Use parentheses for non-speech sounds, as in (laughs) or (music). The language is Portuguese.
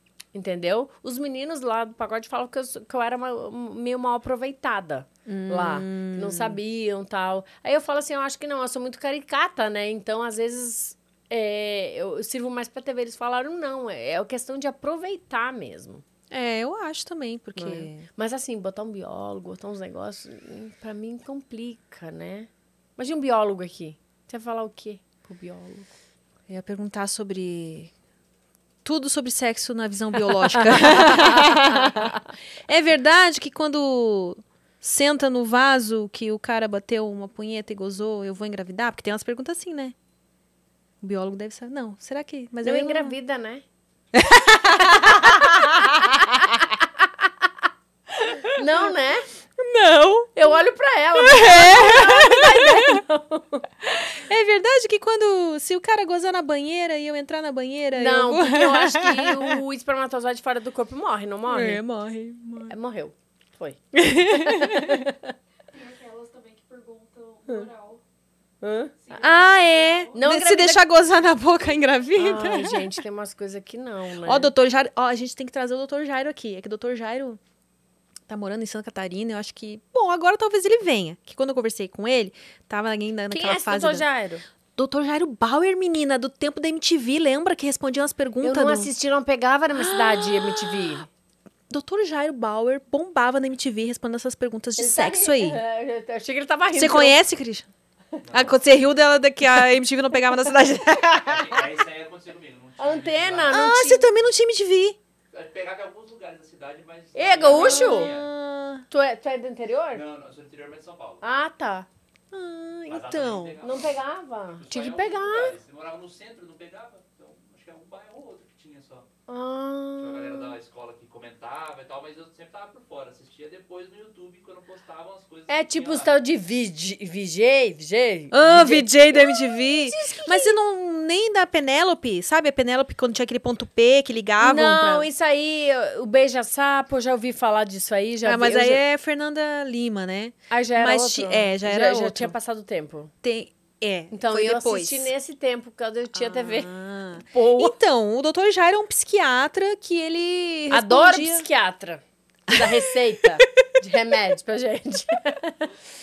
Entendeu? Os meninos lá do pagode falam que eu, sou- que eu era uma- meio mal um, aproveitada. lá, que não sabiam tal. Aí eu falo assim, eu acho que não, eu sou muito caricata, né? Então, às vezes, é, eu, eu sirvo mais pra TV. Eles falaram, não, é, é questão de aproveitar mesmo. É, eu acho também, porque. Não é? Mas assim, botar um biólogo, botar uns negócios, hum, pra mim complica, né? Imagina um biólogo aqui. Você vai falar o quê pro biólogo? Eu ia perguntar sobre. Tudo sobre sexo na visão (laughs) biológica. é verdade que quando senta no vaso que o cara bateu uma punheta e gozou, eu vou engravidar? Porque tem umas perguntas assim, né? O biólogo deve saber. Não, será que. Mas não eu engravida, (laughs) né? não, né? Não! Eu olho pra ela. É verdade que quando. Se o cara gozar na banheira e eu entrar na banheira. Não, eu vou- porque eu acho que o espermatozoide fora do corpo morre, não morre? É, morre, morre. É, morreu. Foi. Tem aquelas também que perguntam moral. Se Ah, é. Não De- Se engravida- Ah, deixar gozar na boca, engravida. Ai, gente, tem umas coisas que não, né? Ó, doutor Jairo. Ó, a gente tem que trazer o doutor Jairo aqui. É que o doutor Jairo tá morando em Santa Catarina. Eu acho que. Bom, agora talvez ele venha. Que quando eu conversei com ele, tava ainda Quem naquela é esse fase. doutor da- Jairo? Doutor Jairo Bauer, menina, do tempo da MTV, lembra que respondia umas perguntas? Eu não do- assisti, não pegava na minha cidade MTV. Doutor Jairo Bauer bombava na MTV respondendo essas perguntas de sexo aí. É, Eu achei que ele tava rindo. Você conhece, Cris? Ah, quando você riu dela daqui a MTV não pegava na cidade. (laughs) É, Aí isso aí aconteceu comigo. não tinha Antena, não ah, tinha. você também não tinha MTV. lugar. Pegava em alguns lugares da cidade, mas. É, gaúcho? Ah, Tu é, tu é do interior? Não, não, eu sou do interior, mas de São Paulo. Ah, tá. ah, Mas lá então. também pegava. Não pegava? Só Tinha em que alguns pegar. lugares. Você um morava no centro, não pegava. Então, acho que é um bairro ou outro que tinha só. Tinha uma galera Ah. da escola que comentava e tal, mas eu sempre tava por fora. Assistia depois no YouTube quando postavam as coisas. É que tipo tinha os lá. tal de VJ, VJ, VJ. Ah, VJ da MTV. é Mas você não. Nem da Penélope, sabe? A Penélope quando tinha aquele ponto P que ligavam. Não, pra... isso aí, o beija-sapo, eu já ouvi falar disso aí. Já Ah, mas vi, eu aí já- é Fernanda Lima, né? aí já era mas outro. ti- é, já era já, outro. tinha passado o tempo. Tem. É. Então, foi eu depois. assisti nesse tempo, quando eu tinha TV. Ah. Boa. Então, o doutor Jairo é um psiquiatra que ele respondia... Adoro psiquiatra. Da receita de remédio pra (laughs) gente.